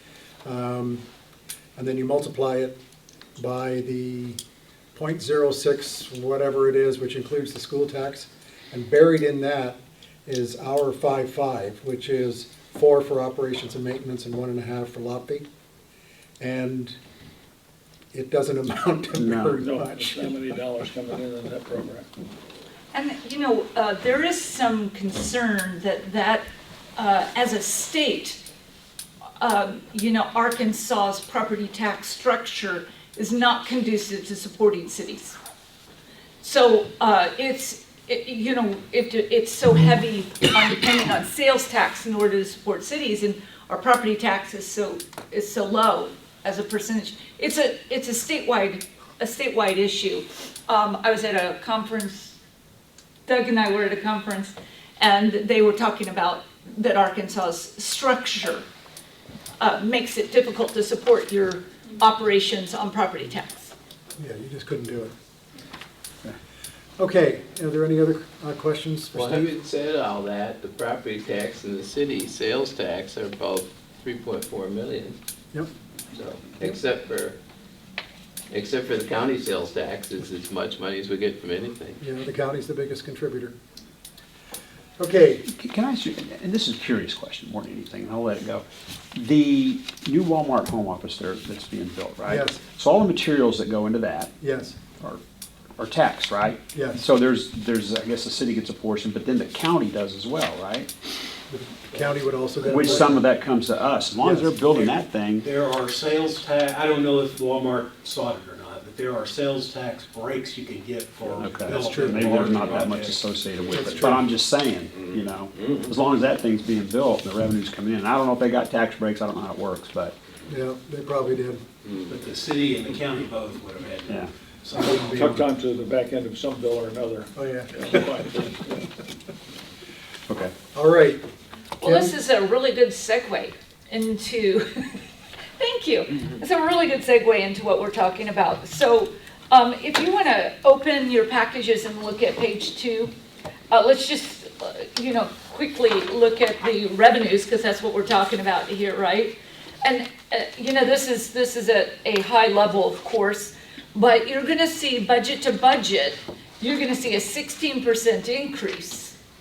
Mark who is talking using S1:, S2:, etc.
S1: Um, And then you multiply it by the point zero six, whatever it is, which includes the school tax. And buried in that is our five-five, which is four for operations and maintenance and one and a half for lot fee. And it doesn't amount to
S2: No.
S1: very
S3: No,
S1: much.
S3: there's not many dollars coming in in that program.
S4: And, you know, uh, there is some concern that that, uh, as a state, um, you know, Arkansas's property tax structure is not conducive to supporting cities. So uh, it's, it- you know, it- it's so heavy on depending on sales tax in order to support cities, and our property tax is so, is so low as a percentage. It's a, it's a statewide, a statewide issue. Um, I was at a conference Doug and I were at a conference, and they were talking about that Arkansas's structure uh, makes it difficult to support your operations on property tax.
S1: Yeah, you just couldn't do it. Okay, are there any other uh, questions for
S5: Well,
S1: Steve?
S5: having said all that, the property tax and the city sales tax are both three point four million,
S1: Yep,
S5: so, except for, except for the county sales tax is as much money as we get from anything.
S1: yeah, the county's the biggest contributor. Okay,
S2: C- Can I ask you, and this is a curious question more than anything, and I'll let it go. The new Walmart home office there that's being built, right?
S1: Yes.
S2: So all the materials that go into that
S1: yes,
S2: are, are taxed, right?
S1: Yes.
S2: So there's, there's, I guess the city gets a portion, but then the county does as well, right?
S1: the county would also. get a
S2: Which
S1: vote.
S2: some of that comes to us. As long as
S1: Yes.
S2: they're building that thing,
S6: There are sales tax, I don't know if Walmart saw it or not, but there are sales tax breaks you can get for.
S2: okay.
S6: developing
S2: Maybe
S6: large
S2: there's not that much
S6: projects.
S2: associated with
S1: That's
S2: it,
S1: true.
S2: but I'm just saying, you know, as long as that thing's being built, and the revenue's coming in. I don't know if they got tax breaks, I don't know how it works, but,
S1: Yeah, they probably did.
S6: But the city and the county both would have had. to-
S2: yeah.
S6: So-
S3: Tucked onto the back end of some bill or another.
S1: Oh, yeah.
S2: Okay.
S1: All right,
S4: Well, this is a really good segue into, thank you. It's a really good segue into what we're talking about. So um, if you want to open your packages and look at page two, uh, let's just, uh, you know, quickly look at the revenues, because that's what we're talking about here, right? And, uh, you know, this is, this is at a high level, of course, but you're going to see budget to budget, you're going to see a 16% increase